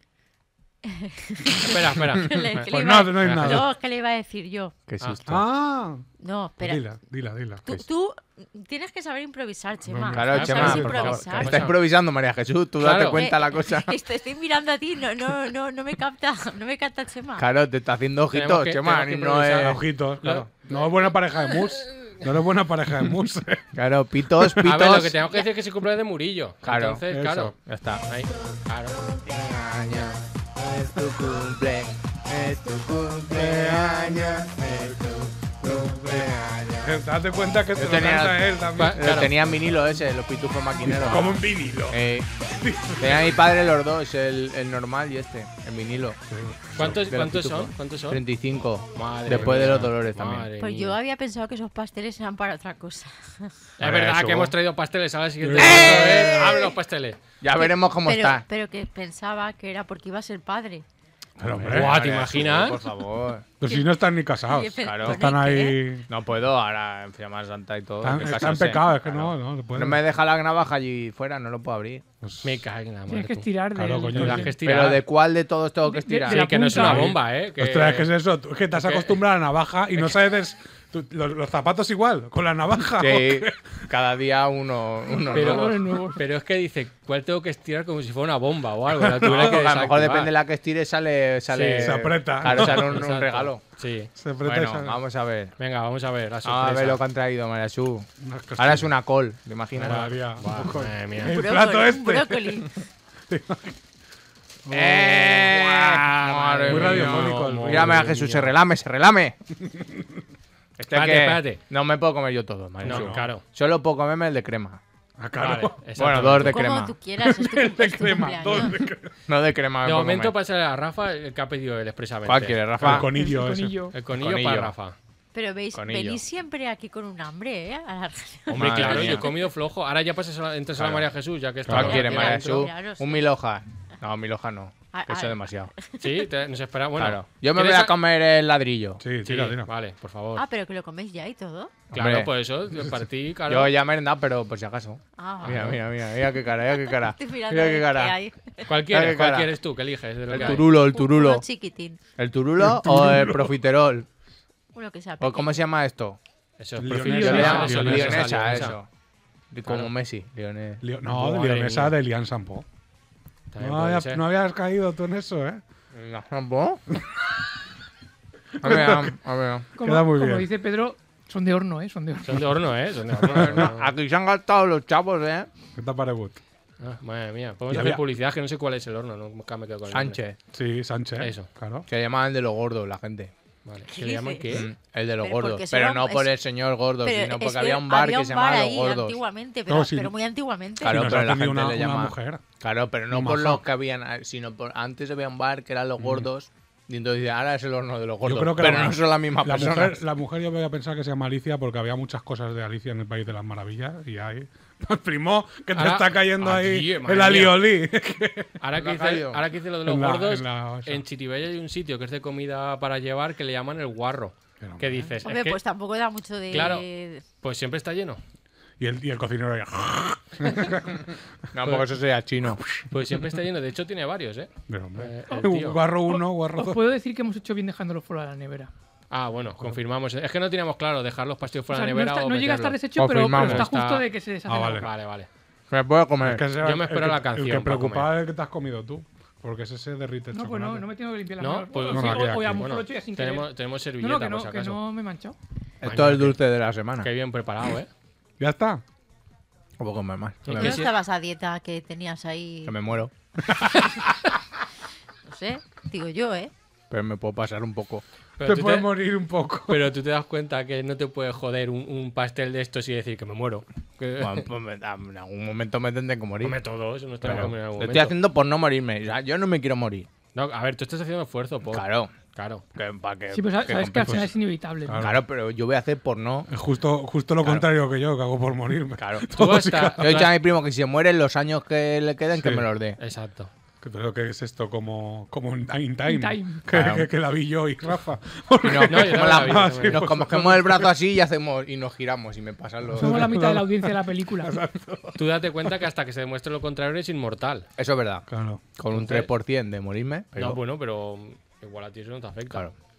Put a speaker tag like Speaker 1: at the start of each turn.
Speaker 1: Espera, espera.
Speaker 2: Que le- que
Speaker 3: Pues
Speaker 2: le iba-
Speaker 3: no, no hay nada.
Speaker 2: No, ¿qué le iba a decir yo?
Speaker 4: Qué susto.
Speaker 3: Ah,
Speaker 2: No,
Speaker 3: pues
Speaker 2: espera.
Speaker 3: dila, dila, dila.
Speaker 2: Tú, tú tienes que saber improvisar, Chema.
Speaker 4: pues. Claro,
Speaker 1: Ah,
Speaker 4: Chema,
Speaker 2: ¿Sabes
Speaker 4: por favor.
Speaker 2: improvisar?
Speaker 4: Está improvisando, María Jesús. Tú date
Speaker 1: Claro.
Speaker 4: cuenta
Speaker 2: Eh,
Speaker 4: la cosa.
Speaker 2: Estoy, estoy mirando a ti, no, no, no, no me capta, no me capta Chema.
Speaker 4: Claro, te está haciendo
Speaker 1: Tenemos
Speaker 4: ojitos,
Speaker 1: que-
Speaker 4: Chema.
Speaker 1: tenemos que
Speaker 4: No
Speaker 1: improvisar.
Speaker 4: es...
Speaker 3: Ojitos, claro. No es buena pareja de mus. No es buena pareja de mus.
Speaker 4: Claro, pitos, pitos.
Speaker 1: A ver, lo que tenemos que decir es que se cumple de Murillo.
Speaker 4: Claro,
Speaker 1: Entonces,
Speaker 3: eso.
Speaker 1: claro.
Speaker 4: Ya está.
Speaker 1: Ahí, claro.
Speaker 4: Es tu cumple, es tu cumpleaños, es tu cumpleaños.
Speaker 3: Date cuenta que se lo
Speaker 4: tenía-
Speaker 3: canta él también.
Speaker 1: Va- Claro.
Speaker 4: Tenía vinilo ese, los pitufos maquineros.
Speaker 3: Como un vinilo.
Speaker 4: Eh, tenía mi padre los dos, el, el normal y este, el vinilo.
Speaker 1: ¿Cuántos,
Speaker 4: Pero
Speaker 1: cuántos
Speaker 4: pitufo.
Speaker 1: son? ¿Cuántos son?
Speaker 4: 35.
Speaker 1: Madre
Speaker 4: después de
Speaker 1: mía,
Speaker 4: los dolores también.
Speaker 1: madre
Speaker 2: Pues
Speaker 1: mía.
Speaker 2: yo había pensado que esos pasteles eran para otra cosa.
Speaker 1: Es
Speaker 4: Eso.
Speaker 1: verdad que hemos traído pasteles. Ahora el siguiente.
Speaker 3: ¡Eh!
Speaker 1: ¡Eh! Abre los pasteles.
Speaker 4: Ya veremos cómo
Speaker 2: pero,
Speaker 4: está.
Speaker 2: pero que pensaba que era porque iba a ser padre.
Speaker 3: Pero, hombre,
Speaker 1: Guau, ¿te
Speaker 4: María,
Speaker 1: imaginas?
Speaker 4: Por favor.
Speaker 3: pero si no están ni casados.
Speaker 2: Pero-
Speaker 4: claro.
Speaker 3: Están
Speaker 2: ¿no hay qué?
Speaker 3: ahí.
Speaker 4: No puedo, ahora en Semana Santa y todo.
Speaker 3: Están,
Speaker 4: hay que
Speaker 3: están
Speaker 4: casarse.
Speaker 3: pecados, es que no,
Speaker 4: Claro.
Speaker 3: no, no pueden.
Speaker 4: No me deja la navaja allí fuera, no lo puedo abrir.
Speaker 3: Pues-
Speaker 1: Me cago en la madre.
Speaker 5: Tienes que
Speaker 1: tú.
Speaker 5: estirar de.
Speaker 3: Claro, coño,
Speaker 1: Tendrás
Speaker 3: sí.
Speaker 1: que estirar.
Speaker 4: Pero ¿de cuál de todos tengo que
Speaker 5: De- de-
Speaker 4: estirar?
Speaker 5: de la
Speaker 1: Sí, que no es una
Speaker 5: punta.
Speaker 1: bomba, ¿eh? Que-
Speaker 3: Ostras, es que es eso. Tú- Es que te has
Speaker 1: que-
Speaker 3: acostumbrado a la navaja y no sabes. des- tú- los, los zapatos igual, con la navaja.
Speaker 4: Sí, cada día uno, uno nuevo.
Speaker 1: Pero, pero es que dice, ¿cuál tengo que estirar como si fuera una bomba o algo? La tuviera que
Speaker 4: a lo mejor
Speaker 1: desactivar.
Speaker 4: depende de la que estire, sale. sale
Speaker 1: Sí.
Speaker 3: Se aprieta.
Speaker 4: Claro, sale un, un
Speaker 1: Exacto.
Speaker 4: regalo.
Speaker 1: Sí.
Speaker 3: Se aprieta
Speaker 4: Bueno,
Speaker 3: esa-
Speaker 4: vamos a ver.
Speaker 1: Venga, vamos a ver la
Speaker 4: Vamos a ver lo que
Speaker 1: sorpresa.
Speaker 4: han traído, María Su.
Speaker 3: Unas costillas.
Speaker 4: Ahora es una col, ¿te imaginas?
Speaker 3: María,
Speaker 1: Buah,
Speaker 3: un poco-
Speaker 1: madre mía.
Speaker 3: El
Speaker 2: Brócoli,
Speaker 3: plato
Speaker 2: un
Speaker 3: este.
Speaker 2: Brócoli.
Speaker 4: ¡Eh! Madre
Speaker 3: Muy
Speaker 4: mía.
Speaker 3: radiofónico el-
Speaker 4: Mírame a Jesús, se relame, se relame. Este
Speaker 1: Espérate,
Speaker 4: que-
Speaker 1: espérate.
Speaker 4: No me puedo comer yo todo, María
Speaker 1: No,
Speaker 4: Su.
Speaker 1: claro.
Speaker 4: Solo puedo comerme el de crema.
Speaker 3: Ah, claro.
Speaker 1: Vale,
Speaker 4: Bueno,
Speaker 1: exactamente.
Speaker 4: dos de
Speaker 2: Como
Speaker 4: crema.
Speaker 2: tú quieras. Es tu, es tu
Speaker 3: Crema,
Speaker 2: cumpleaños.
Speaker 3: dos de crema.
Speaker 4: No de crema. me
Speaker 1: De
Speaker 4: puedo
Speaker 1: momento
Speaker 4: comer.
Speaker 1: pasa a Rafa el que ha pedido él expresamente.
Speaker 4: ¿Cuál quieres,
Speaker 3: El
Speaker 4: Rafa?
Speaker 3: conillo
Speaker 5: el
Speaker 3: ese.
Speaker 5: conillo.
Speaker 1: El conillo,
Speaker 4: Conillo.
Speaker 1: para Rafa.
Speaker 2: Pero veis,
Speaker 4: Con
Speaker 2: venís
Speaker 4: ello.
Speaker 2: siempre aquí con un hambre, ¿eh? A la-
Speaker 1: Hombre,
Speaker 4: Madre
Speaker 1: claro,
Speaker 4: mía.
Speaker 1: yo he comido flojo. Ahora ya pases a- entres a la
Speaker 4: Claro.
Speaker 1: María Jesús, ya que está.
Speaker 4: Claro,
Speaker 2: Claro,
Speaker 4: quiere
Speaker 2: claro,
Speaker 4: María
Speaker 2: claro,
Speaker 4: Jesús.
Speaker 2: claro, sí.
Speaker 4: Un mil hojas. No, mil hojas no.
Speaker 2: Ah,
Speaker 4: que Eso
Speaker 2: ah.
Speaker 4: es demasiado.
Speaker 1: Sí, te- nos esperamos. Bueno,
Speaker 4: claro. Yo me voy
Speaker 1: ¿quieres
Speaker 4: a comer el ladrillo.
Speaker 3: Sí,
Speaker 1: Sí,
Speaker 3: tira, tira.
Speaker 1: Vale, por favor.
Speaker 2: Ah, pero que lo coméis ya y todo.
Speaker 1: claro,
Speaker 4: Hombre.
Speaker 1: pues eso, para ti, claro.
Speaker 4: Yo ya me he merendado, pero por si acaso.
Speaker 2: Ah,
Speaker 4: Mira,
Speaker 2: vale.
Speaker 4: mira, mira, mira qué cara, mira qué cara.
Speaker 2: Estoy mirando
Speaker 4: Mira
Speaker 2: a ver
Speaker 4: qué
Speaker 2: qué
Speaker 4: cara.
Speaker 2: hay.
Speaker 1: ¿Cuál
Speaker 4: Dale,
Speaker 1: quieres? ¿Cuál
Speaker 4: cara.
Speaker 1: quieres tú? ¿Qué eliges? De lo que
Speaker 4: El
Speaker 1: hay?
Speaker 4: turulo, el
Speaker 2: Un-
Speaker 4: turulo.
Speaker 2: Uno chiquitín,
Speaker 4: ¿El turulo o el profiterol?
Speaker 2: uno que sea
Speaker 4: ¿O cómo se llama esto?
Speaker 1: Eso,
Speaker 3: Lionesa,
Speaker 1: perfil-
Speaker 4: Yo le
Speaker 5: Lionesa,
Speaker 4: llamo
Speaker 1: eso,
Speaker 4: lionesa,
Speaker 1: lionesa.
Speaker 4: eso. Como Messi, lionesa.
Speaker 3: Lio- no, de
Speaker 1: Madre
Speaker 3: Leonesa
Speaker 1: mía.
Speaker 3: de Lian Sampo.
Speaker 1: También
Speaker 3: No,
Speaker 1: puede
Speaker 3: había-
Speaker 1: ser.
Speaker 3: no habías caído tú en eso, ¿eh?
Speaker 4: No. ¿Tampoco? A ver, a ver.
Speaker 5: Como,
Speaker 3: Queda muy
Speaker 5: como
Speaker 3: bien.
Speaker 5: dice Pedro, son de horno, ¿eh? Son de horno.
Speaker 1: Son de horno, ¿eh? Son de horno. son de horno.
Speaker 4: Aquí se han gastado los chavos, ¿eh?
Speaker 3: ¿Qué te parece? Wood?
Speaker 1: Ah, madre mía, podemos
Speaker 3: Y
Speaker 1: hacer
Speaker 3: había-
Speaker 1: publicidad que no sé cuál es el horno, nunca me quedo con el nombre.
Speaker 4: Sánchez.
Speaker 3: Sí, Sánchez.
Speaker 1: Eso.
Speaker 3: Claro.
Speaker 4: Se llama el de los gordos, la gente.
Speaker 1: Vale.
Speaker 2: ¿Qué
Speaker 1: ¿Se le llaman
Speaker 2: dices?
Speaker 1: qué?
Speaker 4: Mm, El de los
Speaker 2: Pero
Speaker 4: gordos.
Speaker 2: porque
Speaker 4: Pero
Speaker 2: son-
Speaker 4: no por
Speaker 2: es-
Speaker 4: el señor gordo, sino
Speaker 2: es
Speaker 4: porque
Speaker 2: que
Speaker 4: había un bar
Speaker 2: había
Speaker 4: que se llamaba Los
Speaker 2: ahí
Speaker 4: Gordos.
Speaker 2: Antiguamente, pero,
Speaker 3: sí.
Speaker 2: pero muy antiguamente.
Speaker 4: Claro,
Speaker 3: Y nos
Speaker 4: pero
Speaker 3: ha
Speaker 4: la
Speaker 3: atendido
Speaker 4: gente
Speaker 3: una,
Speaker 4: le
Speaker 3: una
Speaker 4: llama-
Speaker 3: mujer.
Speaker 4: Claro, pero no
Speaker 3: Un
Speaker 4: por
Speaker 3: maja.
Speaker 4: los que habían, sino por antes había un bar que eran los gordos. Y entonces dice, ahora es el horno de los gordos. pero no son la misma
Speaker 3: la
Speaker 4: persona.
Speaker 3: Mujer, la mujer yo voy a pensar que se llama Alicia porque había muchas cosas de Alicia en el País de las Maravillas y ahí... Primo, que te
Speaker 1: Ahora-
Speaker 3: está cayendo
Speaker 1: Ah,
Speaker 3: ahí
Speaker 1: tío, madre
Speaker 3: el
Speaker 1: mía.
Speaker 3: alioli.
Speaker 1: Ahora que,
Speaker 4: La
Speaker 1: hice,
Speaker 4: Jayo.
Speaker 1: ahora que hice lo de los
Speaker 3: En la-
Speaker 1: gordos,
Speaker 3: en
Speaker 1: en,
Speaker 3: la- eso.
Speaker 1: Chiribella hay un sitio que es de comida para llevar que le llaman el guarro.
Speaker 3: Pero,
Speaker 1: ¿Qué dices?
Speaker 2: Hombre,
Speaker 1: Es que,
Speaker 2: pues tampoco da mucho de...
Speaker 1: Claro. pues siempre está lleno.
Speaker 3: y, el, y el cocinero ahí,
Speaker 4: No, porque eso sería chino.
Speaker 1: Pues siempre está lleno. De hecho, tiene varios, ¿eh?
Speaker 3: Pero, hombre,
Speaker 1: Eh, el tío.
Speaker 3: guarro uno, guarro
Speaker 5: Os
Speaker 3: dos.
Speaker 5: puedo decir que hemos hecho bien dejándolo fuera de la nevera.
Speaker 1: Ah, bueno, confirmamos. Es que no teníamos claro dejar los pastillos
Speaker 5: O
Speaker 1: fuera
Speaker 5: sea,
Speaker 1: de
Speaker 5: no,
Speaker 1: la nevera
Speaker 5: está-
Speaker 1: o
Speaker 5: no llega a estar
Speaker 1: meterlos.
Speaker 5: deshecho, pero,
Speaker 4: Confirmamos.
Speaker 5: pero está
Speaker 1: Está-
Speaker 5: justo de que se deshace.
Speaker 3: Ah,
Speaker 5: la-
Speaker 3: vale.
Speaker 1: Vale, vale.
Speaker 4: Me puedo
Speaker 3: Es
Speaker 4: comer.
Speaker 3: que ese
Speaker 1: Yo
Speaker 3: era
Speaker 1: me espero
Speaker 3: el que-
Speaker 1: la canción
Speaker 3: El
Speaker 1: para
Speaker 3: que preocupaba es el que te has comido tú. Porque ese se derrite el
Speaker 5: No, pues no,
Speaker 3: chocolate.
Speaker 5: no me tengo que limpiar las
Speaker 1: No,
Speaker 5: manos.
Speaker 1: pues
Speaker 5: o,
Speaker 3: no,
Speaker 5: sí,
Speaker 3: aquí,
Speaker 5: o-
Speaker 3: aquí.
Speaker 5: o a lo
Speaker 1: Bueno,
Speaker 5: mejor lo he hecho ya sin querer.
Speaker 1: tenemos, tenemos servilleta,
Speaker 5: No, no, que
Speaker 1: por si
Speaker 5: no, que
Speaker 1: acaso.
Speaker 5: no me he manchado.
Speaker 4: Esto es el dulce de la semana.
Speaker 1: Qué bien preparado, ¿eh?
Speaker 3: Ya está.
Speaker 4: O puedo comer más.
Speaker 1: Sí,
Speaker 2: ¿Tú
Speaker 4: Me-
Speaker 2: no
Speaker 1: que sí.
Speaker 2: estabas a dieta que tenías ahí?
Speaker 4: Que me muero.
Speaker 2: No sé, digo yo, ¿eh?
Speaker 4: Pero me puedo pasar un poco.
Speaker 1: Pero
Speaker 3: te
Speaker 1: tú
Speaker 3: puedes
Speaker 1: te-
Speaker 3: morir un poco.
Speaker 1: Pero tú te das cuenta que no te puede joder un, un pastel de estos y decir que me muero. Que...
Speaker 4: Bueno, pues me- en algún momento me tendré que morir.
Speaker 1: Come todo, eso no está
Speaker 4: Pero
Speaker 1: comiendo en algún
Speaker 4: lo
Speaker 1: momento.
Speaker 4: estoy haciendo por no morirme. Ya, Yo no me quiero morir.
Speaker 1: No, a ver, tú estás haciendo esfuerzo, por.
Speaker 4: Claro.
Speaker 1: Claro.
Speaker 4: Que, pa' que-
Speaker 5: Sí, pero sabes,
Speaker 4: que
Speaker 5: sabes que al
Speaker 4: compense.
Speaker 5: final es inevitable. ¿no?
Speaker 4: Claro, pero yo voy a hacer por no.
Speaker 3: Es justo, justo lo contrario que yo, que hago por morirme.
Speaker 4: Claro.
Speaker 1: Tú hasta-
Speaker 4: Yo he dicho a mi primo que si se muere los años que le queden, que
Speaker 3: Sí.
Speaker 4: me los dé.
Speaker 1: Exacto.
Speaker 3: Que creo que es esto como, como en in time.
Speaker 5: In time.
Speaker 3: Que,
Speaker 4: Claro.
Speaker 3: que- que la vi yo y Rafa.
Speaker 4: Y nos,
Speaker 1: No, yo
Speaker 4: cogemos
Speaker 1: no la
Speaker 4: la-
Speaker 1: vi, yo no
Speaker 4: nos
Speaker 1: la vi.
Speaker 4: cogemos el brazo así y hacemos y nos giramos y me pasan los.
Speaker 5: Somos la mitad de la audiencia de la película.
Speaker 1: Tú date cuenta que hasta que se demuestre lo contrario eres inmortal.
Speaker 4: Eso es verdad.
Speaker 3: Claro.
Speaker 4: Con un
Speaker 1: Entonces-
Speaker 4: 3% de morirme. pero-
Speaker 1: No, bueno, pero mm, igual a ti eso no te afecta.
Speaker 4: Claro.